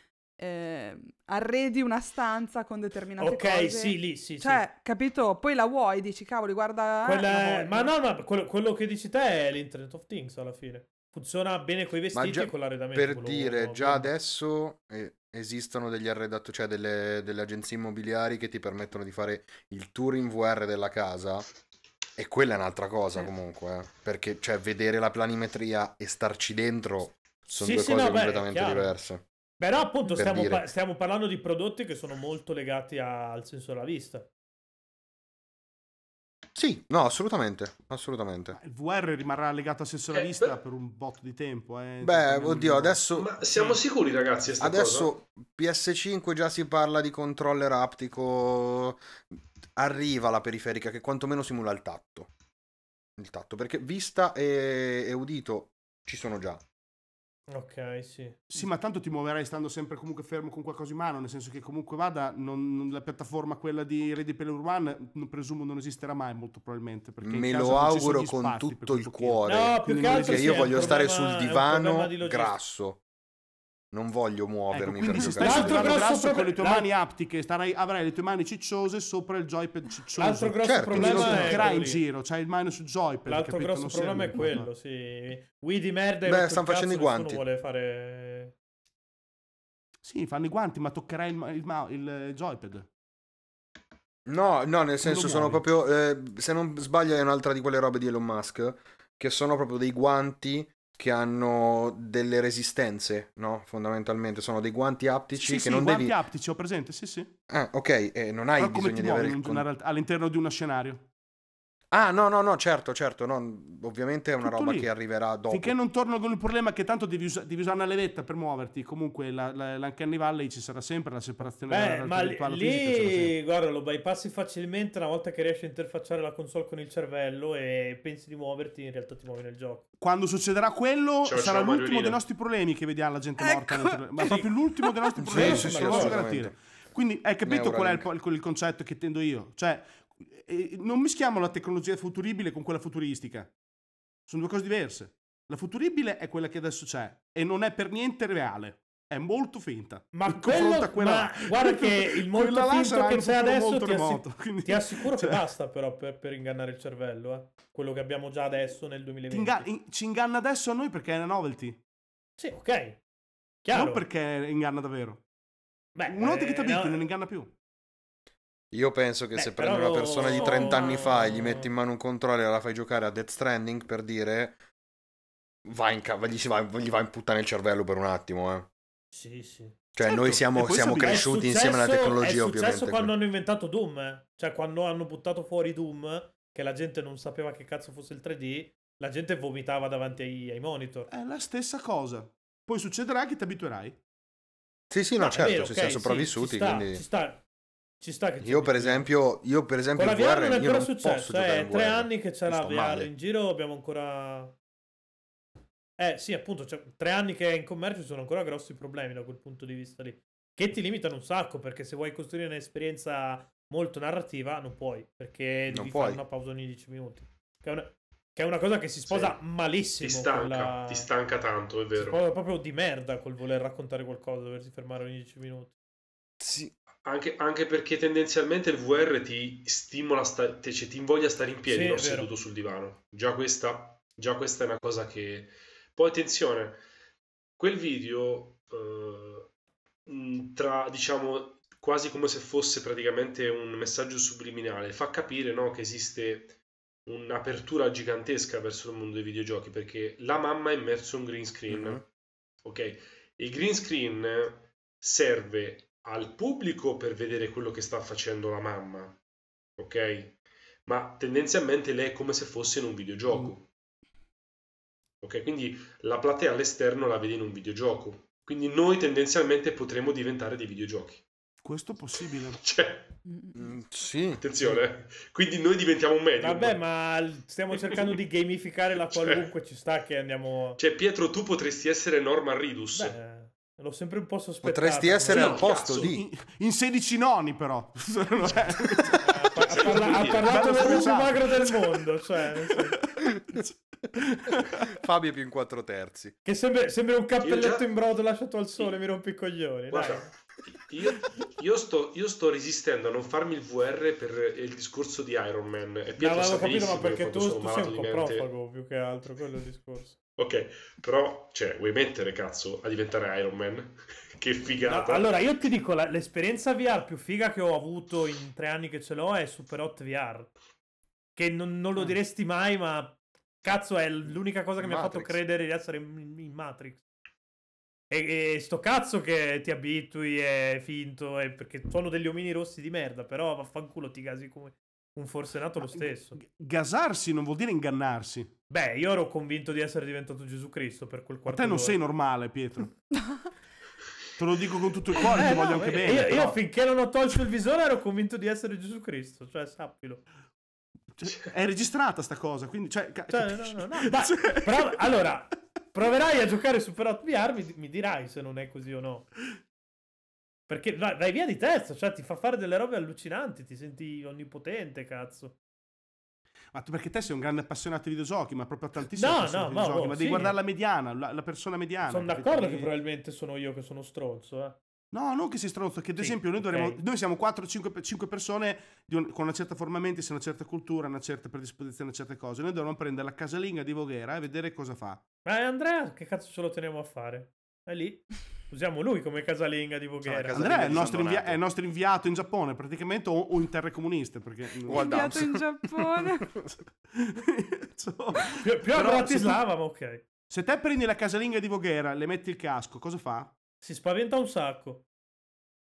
eh, arredi una stanza con determinate okay, cose. Ok, sì, lì, sì. Cioè, sì. capito? Poi la vuoi, dici, cavoli, guarda... Quella... Ma no, ma quello, quello, che dici te è l'Internet of Things alla fine. Funziona bene con i vestiti già, e con l'arredamento. Per dire, già adesso eh, esistono degli arredati, cioè delle, delle, agenzie immobiliari che ti permettono di fare il tour in VR della casa. E quella è un'altra cosa eh. comunque, eh. perché cioè, vedere la planimetria e starci dentro sono sì, due sì, cose no, completamente beh, diverse. Però appunto stiamo, pa- stiamo, parlando di prodotti che sono molto legati a- al senso della vista. Sì, no, assolutamente, assolutamente. Il VR rimarrà legato al senso della eh, vista beh... per un botto di tempo. Eh. Beh, oddio, adesso... Ma siamo sicuri ragazzi? Adesso cosa? PS5 già si parla di controller aptico, arriva la periferica che quantomeno simula il tatto. Il tatto, perché vista e, e udito ci sono già. Ok, sì. Sì, ma tanto ti muoverai stando sempre comunque fermo con qualcosa in mano, nel senso che comunque vada, non, non, la piattaforma quella di Ready Player One non, presumo non esisterà mai molto probabilmente. Me lo auguro con tutto il cuore. No, più che altro io voglio stare sul divano grasso. Non voglio muovermi ecco, quindi se stai sul divano grasso con le tue mani aptiche, starai, avrai le tue mani cicciose sopra il joypad ciccioso. L'altro grosso certo, problema è in giro, c'hai il mano sul joypad. L'altro capito? grosso problema è quello, sì. Wii di merda Beh, stanno facendo i guanti. vuole fare Sì, fanno i guanti, ma toccherai il, il, il, il joypad. No, no, nel senso sono proprio eh, se non sbaglio è un'altra di quelle robe di Elon Musk che sono proprio dei guanti che hanno delle resistenze, no? Fondamentalmente sono dei guanti aptici sì, che sì, non guanti devi... aptici, ho presente, sì, sì. Ah, ok, eh, non hai Però bisogno di avere... Con... all'interno di uno scenario? Ah, no, no, no, certo, certo. No, ovviamente è una Tutto roba lì. che arriverà dopo. Finché non torno con il problema che tanto devi, us- devi usare una levetta per muoverti. Comunque la, la, l'Uncanny Valley ci sarà sempre la separazione Beh, della ma virtuale lì, guarda, lo bypassi facilmente una volta che riesci a interfacciare la console con il cervello e pensi di muoverti, in realtà ti muovi nel gioco. Quando succederà quello, ciao, sarà ciao, l'ultimo dei nostri problemi che vediamo la gente ecco. morta. Ma proprio l'ultimo dei nostri problemi, sì, sì, sì, posso garantire. Quindi hai capito qual è il, il concetto che intendo io? Cioè, e non mischiamo la tecnologia futuribile con quella futuristica. Sono due cose diverse. La futuribile è quella che adesso c'è e non è per niente reale. È molto finta. Ma, quello, quella... ma guarda che il molto finto che c'è adesso ti, remoto, assi... quindi... ti, assicuro cioè... che basta però per, per, ingannare il cervello. Eh. Quello che abbiamo già adesso nel 2020. Inga... ci inganna adesso a noi perché è una novelty. Sì, ok. Chiaro. Non perché inganna davvero. Beh, una volta che ti abitui no... non inganna più. Io penso che Beh, se prendi una persona di 30 anni fa e gli metti in mano un controller e la fai giocare a Death Stranding per dire va in ca- gli, va, gli va in puttana il cervello per un attimo, eh. Sì, sì. Cioè, certo. noi siamo, siamo cresciuti successo, insieme alla tecnologia, ovviamente. È successo quando hanno inventato Doom, eh. Cioè, quando hanno buttato fuori Doom, che la gente non sapeva che cazzo fosse il 3D, la gente vomitava davanti ai, ai monitor. È la stessa cosa. Poi succederà che ti abituerai. Sì, sì, no, no certo, vero, se okay, siamo sopravvissuti, sì, ci sta, quindi... Ci sta. Ci sta che io, per esempio, io per esempio, con la VR, non è ancora successo. È eh, tre anni che c'è la VR male. in giro. Abbiamo ancora. Eh sì, appunto, cioè, tre anni che è in commercio ci sono ancora grossi problemi da quel punto di vista lì. Che ti limitano un sacco perché se vuoi costruire un'esperienza molto narrativa non puoi perché non devi puoi. fare una pausa ogni 10 minuti. Che è una, che è una cosa che si sposa sì. malissimo. Ti stanca, la... ti stanca tanto, è vero. Si sposa proprio di merda col voler raccontare qualcosa, doversi fermare ogni 10 minuti. Sì, anche, anche, perché tendenzialmente il VR ti stimola, sta, te, cioè, ti invoglia a stare in piedi, sì, non seduto sul divano. Già questa, già questa, è una cosa che... Poi attenzione, quel video, eh, tra, diciamo, quasi come se fosse praticamente un messaggio subliminale, fa capire no, che esiste un'apertura gigantesca verso il mondo dei videogiochi, perché la mamma è immersa in un green screen. Mm-hmm. Ok? Il green screen serve al pubblico per vedere quello che sta facendo la mamma, ok? Ma tendenzialmente lei è come se fosse in un videogioco. Mm. Ok, quindi la platea all'esterno la vede in un videogioco. Quindi noi tendenzialmente potremo diventare dei videogiochi. Questo è possibile? Cioè, mm, sì. Attenzione, quindi noi diventiamo un medium. Vabbè, ma stiamo cercando di gamificare la cioè qualunque, cioè, ci sta che andiamo... Cioè, Pietro, tu potresti essere Norman Ridus. Beh, L'ho sempre un po' sospettato. Potresti essere al posto di... In, in 16 noni, però. ha, parla- ha parlato l'uomo più magro del mondo. Cioè, Fabio più in 4 terzi. Che sembra, sembra un cappelletto già... in brodo lasciato al sole, mi rompi i coglioni. Guarda, io, io, sto, io, sto, resistendo a non farmi il VR per il discorso di Iron Man. E Pietro no, avevo capito, ma perché tu, tu sei un po' profago più che altro, quello è il discorso. Ok, però, cioè, vuoi mettere, cazzo, a diventare Iron Man? che figata. No, allora, io ti dico, la, l'esperienza VR più figa che ho avuto in tre anni che ce l'ho è Super Hot VR. Che non, non lo ah. diresti mai, ma cazzo è l'unica cosa che Matrix. mi ha fatto credere di essere in, in Matrix. E, e, sto cazzo che ti abitui è finto, è perché sono degli omini rossi di merda, però vaffanculo ti gasi come un forsenato lo stesso. Gasarsi non vuol dire ingannarsi. Beh, io ero convinto di essere diventato Gesù Cristo per quel quarto Ma te non d'ora. sei normale, Pietro. Te lo dico con tutto il cuore, eh, ti voglio no, anche io, bene. Io, però... io, finché non ho tolto il visore ero convinto di essere Gesù Cristo, cioè sappilo. Cioè, è registrata sta cosa, quindi... Cioè, cioè no, no, no. Dai, cioè... però, allora, proverai a giocare Super Hot VR, mi, mi dirai se non è così o no. Perché vai, vai, via di testa, cioè ti fa fare delle robe allucinanti, ti senti onnipotente, cazzo. Ma tu perché te sei un grande appassionato di videogiochi, ma proprio tantissimo no, no, ma, oh, ma devi sì. guardare la mediana, la, la persona mediana. Sono d'accordo che probabilmente sono io che sono stronzo, eh. No, non che sei stronzo, che ad sì, esempio noi, dovremmo, okay. noi siamo 4-5 persone un, con una certa forma mente, una certa cultura, una certa predisposizione a certe cose. Noi dovremmo prendere la casalinga di Voghera e vedere cosa fa. Ma Andrea, che cazzo ce lo teniamo a fare? È lì. Usiamo lui come casalinga di Voghera. No, Andrea è il, nostro invia- è il nostro inviato in Giappone, praticamente, o, o in terre comuniste. Perché... Inviato in Giappone. so, più, più a Bratislava, ma ok. Se te prendi la casalinga di Voghera, le metti il casco, cosa fa? Si spaventa un sacco.